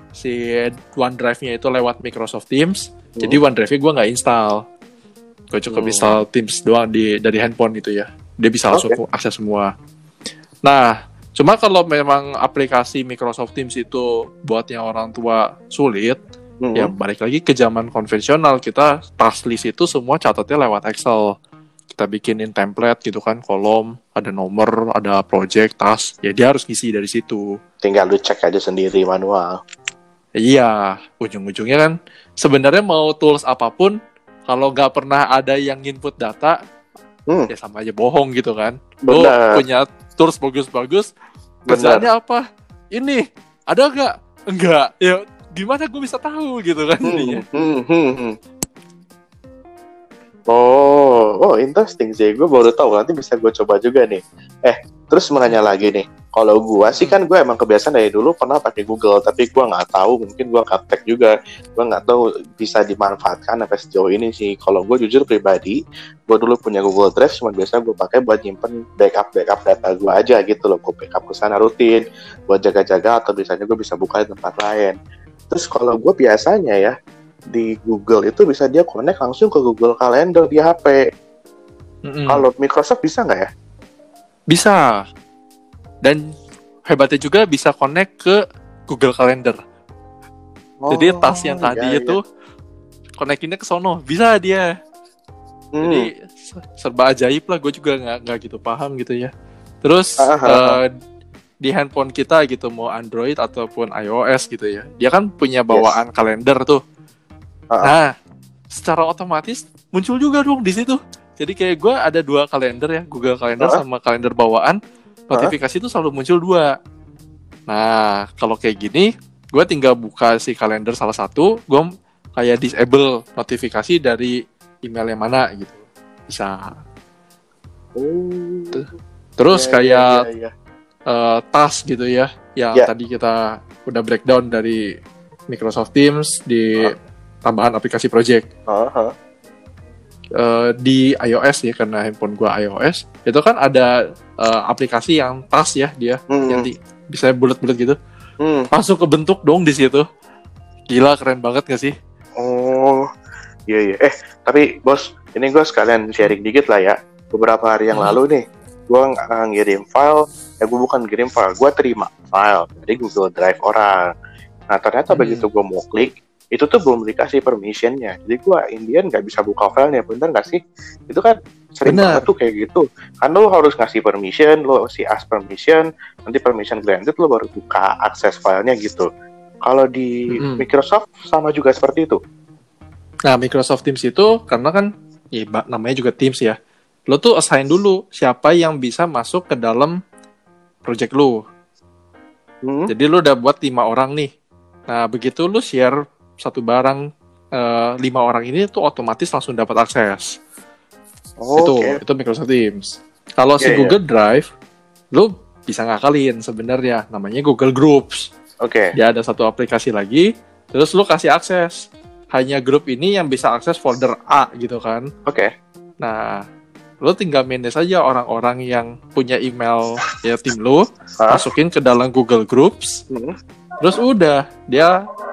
si OneDrive-nya itu lewat Microsoft Teams. Hmm. Jadi OneDrive-nya gue nggak install. Gue cukup Hmm. install Teams doang di dari handphone itu ya. Dia bisa langsung akses semua. Nah, cuma kalau memang aplikasi Microsoft Teams itu buat yang orang tua sulit, Hmm. ya balik lagi ke zaman konvensional kita task list itu semua catatnya lewat Excel. Kita bikinin template gitu kan, kolom, ada nomor, ada project, task. Ya dia harus ngisi dari situ. tinggal lu cek aja sendiri manual. Iya, ujung-ujungnya kan sebenarnya mau tools apa pun kalau nggak pernah ada yang input data, Hmm. ya sama aja bohong gitu kan. Lo Benar, punya tools bagus-bagus, kerjaannya apa? Ini ada nggak? Enggak. Ya gimana gue bisa tahu gitu kan jadinya. Hmm, hmm, hmm. Oh, oh interesting sih. Gue baru tahu. Nanti bisa gue coba juga nih. Eh, terus menanya lagi nih. Kalau gua sih kan gua emang kebiasaan dari dulu pernah pakai Google, tapi gua nggak tahu, mungkin gua kaptek juga, gua nggak tahu bisa dimanfaatkan sampai sejauh ini sih. Kalau gua jujur pribadi, gua dulu punya Google Drive, cuma biasa gua pakai buat nyimpen backup backup data gua aja gitu loh, gua backup ke sana rutin, buat jaga-jaga atau biasanya gua bisa buka di tempat lain. Terus kalau gua biasanya ya di Google itu bisa dia connect langsung ke Google Calendar di HP. Mm-mm. Kalau Microsoft bisa nggak ya? Bisa. Dan hebatnya juga bisa connect ke Google Calendar. Jadi Oh, tas yang tadi iya, itu connectingnya ke sono. Bisa dia. iya. Hmm. Jadi se- serba ajaib lah. Gue juga nggak nggak gitu paham gitu ya. Terus Ah, ah, eh, di handphone kita gitu mau Android ataupun iOS gitu ya. Dia kan punya bawaan kalender tuh. Ah, ah. Nah, secara otomatis muncul juga dong di situ. Jadi kayak gue ada dua kalender ya, Google Calendar Ah. sama kalender bawaan. Notifikasi itu selalu muncul dua. Nah, kalau kayak gini, gue tinggal buka si kalender salah satu, gue kayak disable notifikasi dari email yang mana gitu. Bisa. Oh. Terus Iya, kayak iya, iya. Eh, task gitu ya, yang Ya. tadi kita udah breakdown dari Microsoft Teams di Ah. tambahan aplikasi project. Ah, ah. Eh, di iOS ya karena handphone gua iOS itu kan ada eh, aplikasi yang tas ya dia Hmm. yang di, bisa bulat-bulat gitu Hmm. langsung ke bentuk dong di situ gila keren banget gak sih Oh, iya iya. Eh, tapi bos, ini gue sekalian sharing dikit lah ya. Beberapa hari yang Hmm. lalu nih, gue ngirim file. Ya gue bukan ngirim file, gue terima file dari Google Drive orang. Nah ternyata Hmm. begitu gue mau klik, itu tuh belum dikasih permissionnya. Jadi gue Indian nggak bisa buka filenya, bener nggak sih? Itu kan sering Bener. banget tuh kayak gitu. Kan lo harus ngasih permission, lo si ask permission, nanti permission granted lo baru buka akses filenya gitu. Kalau di Mm-mm. Microsoft sama juga seperti itu. nah Microsoft Teams itu karena kan ya namanya juga Teams ya lo tuh assign dulu siapa yang bisa masuk ke dalam project lo Hmm? jadi lo udah buat lima orang nih nah begitu lo share satu barang eh, lima orang ini tuh otomatis langsung dapat akses Oh, itu oke. itu Microsoft Teams. Kalau si Iya. Google Drive, lu bisa ngakalin sebenarnya namanya Google Groups. Oke. Dia ada satu aplikasi lagi, terus lu kasih akses. Hanya grup ini yang bisa akses folder A gitu kan. Oke. Nah, lu tinggal manage aja orang-orang yang punya email ya tim lu, Hah? masukin ke dalam Google Groups, Hmm. terus udah dia